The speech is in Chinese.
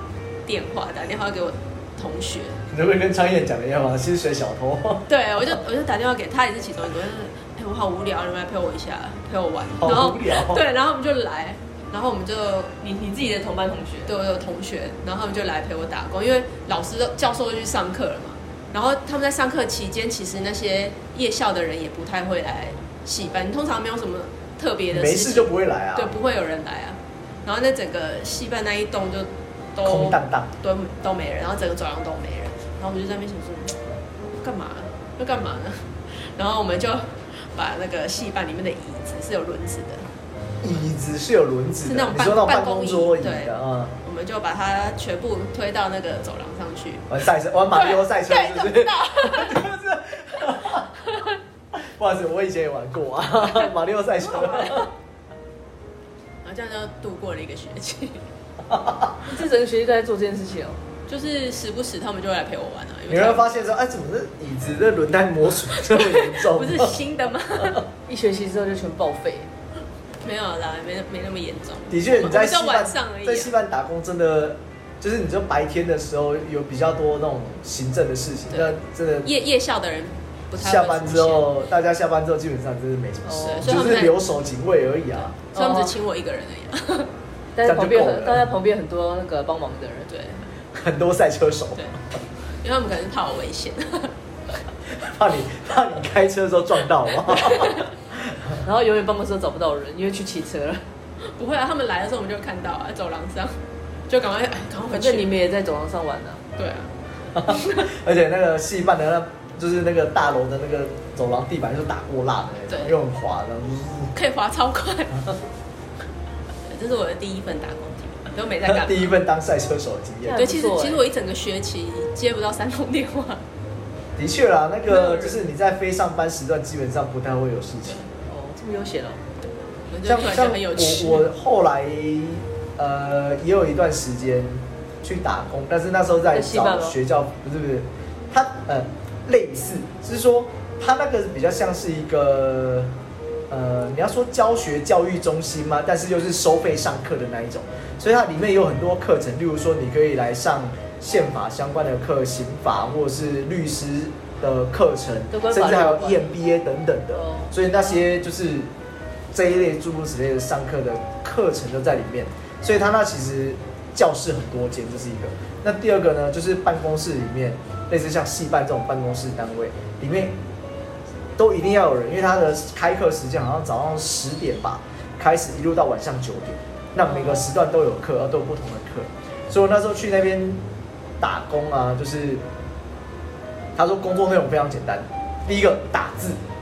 电话打电话给我同学，你会不会跟张燕讲哎的一样吗？薪水小偷。对我就哦我就打电话给他也是其中一个，我就说哎、我好无聊，你们来陪我一下，陪我玩，好然后无聊对，然后我们就来，然后我们就你你自己的同班同学，对我有同学，然后他们就来陪我打工，因为老师都教授就去上课了嘛。然后他们在上课期间，其实那些夜校的人也不太会来戏班，通常没有什么特别的没事事情就不会来啊，对，不会有人来啊。然后那整个戏班那一栋就都空荡荡。都都没人，然后整个走廊都没人，然后我们就在那边想说，嘖干嘛要干嘛呢？ 然后我们就把那个戏班里面的椅子是有轮子的，椅子是有轮子的，是那种你办说那种办办公公椅桌椅对的啊，我们就把它全部推到那个走廊上去。 玩赛车，玩马里奥赛车对是不是？ 对到不好意思，我以前也玩过 啊，马里奥赛车。然后这样就度过了一个学期， 你这整个学期都在做这件事情哦。就是时不时他们就会来陪我玩啊。因你为会他们发现说，哎，怎么这椅子这轮胎磨损这么严重？ 不是新的吗？一学期之后就全报废。没有啦，没没那么严重。的确，你在我们西就半晚上而已啊在西半打工真的就是你就白天的时候有比较多那种行政的事情，那对真的夜夜校的人不太会下班出之现，后，大家下班之后基本上真的没什么事哦，所以就他们是在留守警卫而已啊。所以他们只请我一个人而已啊。 但是旁边这样就够很，了但是旁边很多那个帮忙的人，对很多赛车手对，因为他们可能是怕我危险。 怕你怕你开车的时候撞到 嘛。嗯然后永远办公室都找不到人，因为去骑车了。不会啊，他们来的时候我们就看到啊，走廊上就赶快哎，赶快回反去。正你们也在走廊上玩呢、对啊，而且那个戏办的那，就是那个大楼的那个走廊地板就打过蜡的那种，对又很滑的。呜可以滑超快。 这是我的第一份打工经历，都没在干嘛。第一份当赛车手的经验，还对，不其实错欸其实我一整个学期接不到三通电话，的确啦，那没有个人就是你在非上班时段基本上不太会有事情。哦，这么悠闲哦。我们就像突然像就很有趣。我我后来呃也有一段时间去打工，但是那时候在在戏班找吗学校，不是不是，他呃类似，是说他那个比较像是一个呃你要说教学教育中心嘛，但是又是收费上课的那一种，所以它里面有很多课程，例如说你可以来上宪法相关的课、刑法或者是律师的课程都，跟甚法律至还有有关 EMBA 等等的哦，所以那些就是这一类诸如此类的上课的课程都在里面，所以它那其实教室很多间，这是一个。那第二个呢，就是办公室里面，类似像系办这种办公室单位里面，都一定要有人，因为它的开课时间好像早上十点吧，开始一路到晚上九点，那每个时段都有课，都有不同的课。所以我那时候去那边打工啊，就是他说工作内容非常简单，第一个打字，